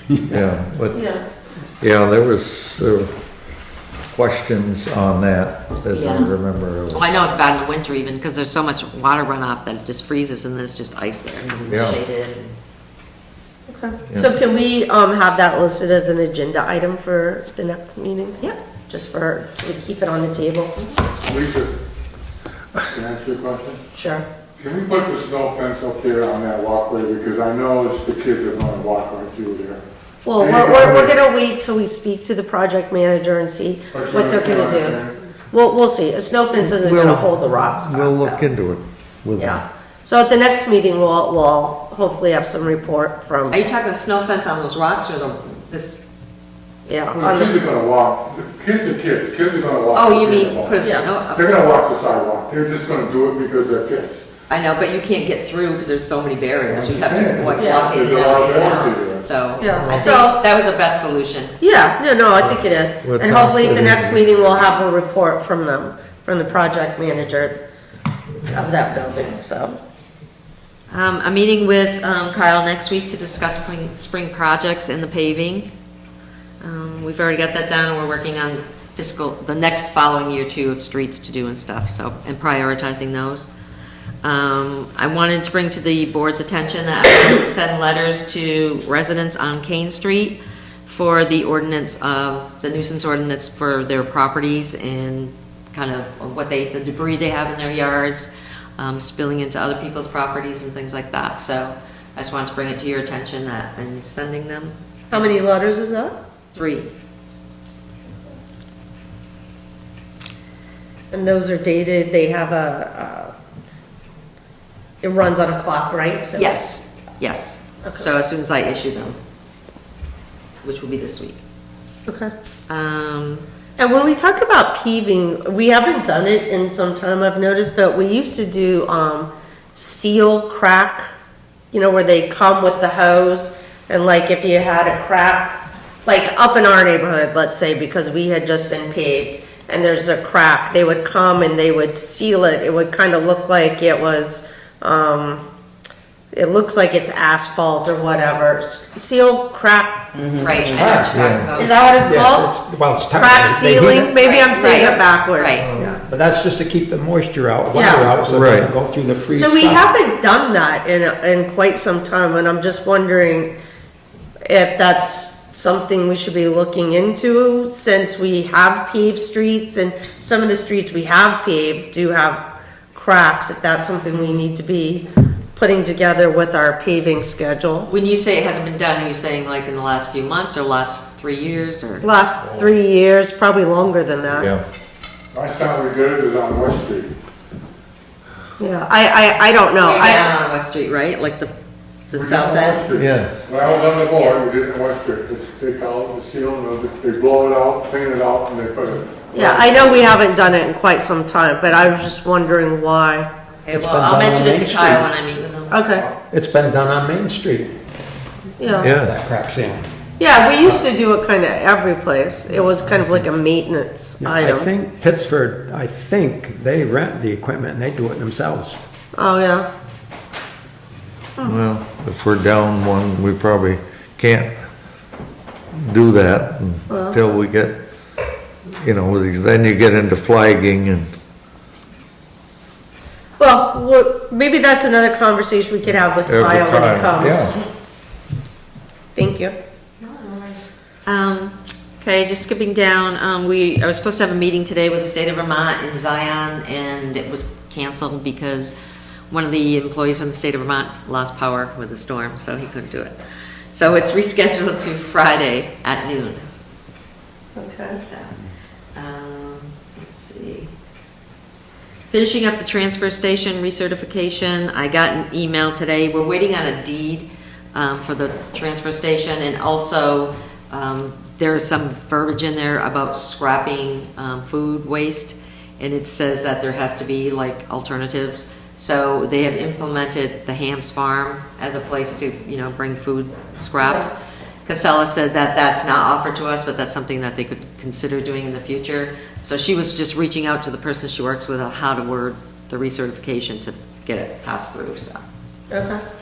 Yeah, but, Yeah, yeah, there was uh, questions on that, as I Yeah. remember. Well, I know it's bad in the winter even, because there's so much water runoff that it just freezes and there's just ice there, because it's Yeah. shaded. and- okay. Yeah. So can we, um, have that listed as an agenda item for the next meeting? Yep. Just for, to keep it on the table? Lisa, can I ask you a question? Sure. Can we put the snow fence up there on that walkway, because I know it's the kids that are gonna walk right through there. Well, we're, we're, we're gonna wait till we speak to the project manager and see what they're gonna do. We'll, we'll see. A snow fence isn't gonna We'll- hold the rocks back. We'll look though. into it with them. Yeah. So at the next meeting, we'll, we'll hopefully have some report from, Are you talking a snow fence on those rocks or the, this, yeah, Well, on The kids the, are gonna walk, the kids are kids, kids are gonna walk. oh, you They're gonna mean walk. put a Yeah. snow? They're gonna walk the sidewalk, they're just gonna do it because they're kids. I know, but you can't get through because there's so many barriers. You have to walk Yeah. walk in and There's a lot of out, barriers yeah. there. so. Yeah. I think So- That was the best solution. yeah, no, no, I think it is. What And time hopefully at the it is? next meeting, we'll have a report from them, from the project manager of that building, so. Um, I'm meeting with um, Kyle next week to discuss spring, spring projects and the paving. Um, we've already got that down and we're working on fiscal, the next following year too of streets to do and stuff, so, and prioritizing those. Um, I wanted to bring to the board's attention that I want to send letters to residents on Kane Street for the ordinance, uh, the nuisance ordinance for their properties and kind of what they, the debris they have in their yards, um, spilling into other people's properties and things like that. So I just wanted to bring it to your attention that I'm sending them How many letters is that? three. And those are dated, they have a, uh, it runs on a clock, right? So- Yes, yes. So as soon as I issue them, which will be this week. Okay. Um, And when we talk about peeving, we haven't done it in some time, I've noticed, but we used to do, um, seal crack, you know, where they come with the hose, and like if you had a crack, like up in our neighborhood, let's say, because we had just been paved, and there's a crack, they would come and they would seal it, it would kind of look like it was, um, it looks like it's asphalt or whatever, S- seal crack, right, I know what you're talking about. Mm-hmm. is that what it's Yes, called? it's, well, it's. Crack technically- they heat sealing, it. maybe I'm saying Right, it backwards. Right. Yeah, But that's just to keep the moisture out, water Yeah. out, so it Right. doesn't go through the freeze So we stuff. haven't done that in, in quite some time, and I'm just wondering if that's something we should be looking into, since we have paved streets, and some of the streets we have paved do have cracks, if that's something we need to be putting together with our paving schedule. When you say it hasn't been done, are you saying like in the last few months or last three years or? Last three years, probably longer than that. Yeah, Last time we did it was on West Street. Yeah, I, I, I don't know. Way I, down on West Street, right? Like the, the We did it south on West end? Street. yes. When I was on the board, we did it on West Street, It's- they call it the seal, and they blow it out, clean it out, and they put it. yeah, I know we haven't done it in quite some time, but I was just wondering why. Okay, It's well, been I'll done on mention it to Main Kyle when I meet with him. Okay, It's been done on Main Street, yeah. Yeah, that crack sealing. Yeah, we used to do it kind of every place. It was kind of like a maintenance I item. think Pittsford, I think they rent the equipment and they do it themselves. Oh, yeah. well, if we're down one, we probably can't do that until we get, you know, then you get into flagging and, Well, what- maybe that's another conversation we could have with Every Kyle when time, he comes. yeah. Thank you. Um, okay, just skipping down, um, we, I was supposed to have a meeting today with the state of Vermont in Zion, and it was canceled because one of the employees from the state of Vermont lost power with the storm, so he couldn't do it. So it's rescheduled to Friday at noon. Okay. So, um, let's see. Finishing up the transfer station recertification, I got an email today, we're waiting on a deed, um, for the transfer station, and also, um, there is some verbiage in there about scrapping, um, food waste, and it says that there has to be like alternatives, so they have implemented the Hams Farm as a place to, you know, bring food scraps. Casella said that that's not offered to us, but that's something that they could consider doing in the future. So she was just reaching out to the person she works with on how to word the recertification to get it passed through, so. Okay.